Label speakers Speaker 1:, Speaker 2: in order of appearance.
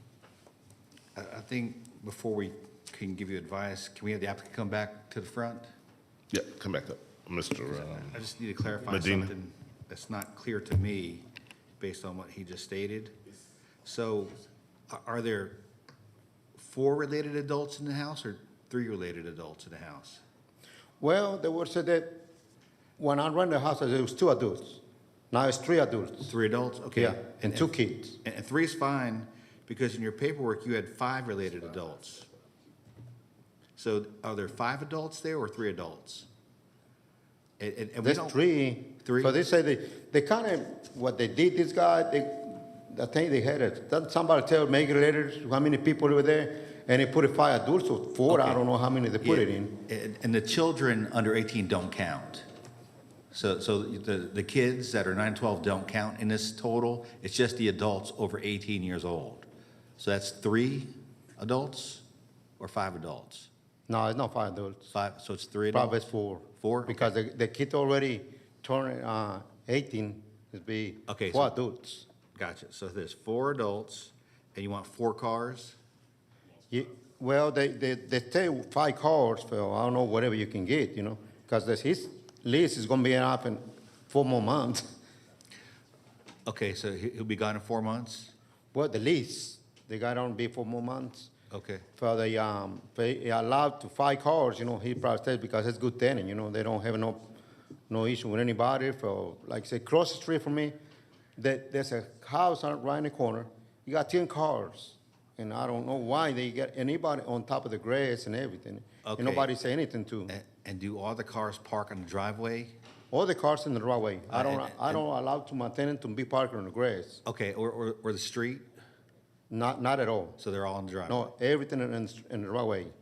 Speaker 1: I, I think before we can give you advice, can we have the applicant come back to the front?
Speaker 2: Yeah, come back up, Mr. um,
Speaker 1: I just need to clarify
Speaker 2: Medina.
Speaker 1: something that's not clear to me based on what he just stated. So a- are there four related adults in the house or three related adults in the house?
Speaker 3: Well, they would say that when I rent the house, it was two adults. Now it's three adults.
Speaker 1: Three adults, okay.
Speaker 3: Yeah, and two kids.
Speaker 1: And, and three is fine, because in your paperwork, you had five related adults. So are there five adults there or three adults? And, and, and we
Speaker 3: There's
Speaker 1: don't.
Speaker 3: three.
Speaker 1: Three.
Speaker 3: So they say they, they kind of, what they did, this guy, they, I think they had it. Then somebody tell, make it letters, how many people were there? And they put it five adults or four, I
Speaker 1: Okay.
Speaker 3: don't know how many they put it in.
Speaker 1: And, and the children under eighteen don't count. So, so the, the kids that are nine, twelve don't count in this total. It's just the adults over eighteen years old. So that's three adults or five adults?
Speaker 3: No, it's not five adults.
Speaker 1: Five, so it's three adults?
Speaker 3: Probably it's four.
Speaker 1: Four?
Speaker 3: Because the, the kid already turned, uh, eighteen, it'd be
Speaker 1: Okay,
Speaker 3: four
Speaker 1: so-
Speaker 3: adults.
Speaker 1: Gotcha. So there's four adults, and you want four cars?
Speaker 3: Ye- Well, they, they, they take five cars for, I don't know, whatever you can get, you know, because his lease is gonna be up in four more months.
Speaker 1: Okay, so he- he'll be gone in four months?
Speaker 3: Well, the lease, they got on be four more months.
Speaker 1: Okay,
Speaker 3: For the, um, they allowed to five cars, you know, he probably said, because it's good tenant, you know, they don't have no, no issue with anybody for, like, say, cross the street from me, that, there's a house out right in the corner, you got ten cars. And I don't know why they got anybody on top of the grass and everything.
Speaker 1: Okay.
Speaker 3: And nobody say anything to 'em.
Speaker 1: A- and do all the cars park on the driveway?
Speaker 3: All the cars in the driveway. I
Speaker 1: Uh,
Speaker 3: don't,
Speaker 1: and-
Speaker 3: I don't allow to my tenant to be parked on the grass.
Speaker 1: Okay, or, or, or the street?
Speaker 3: Not, not at all.
Speaker 1: So they're all on the driveway?
Speaker 3: No, everything in, in in the driveway.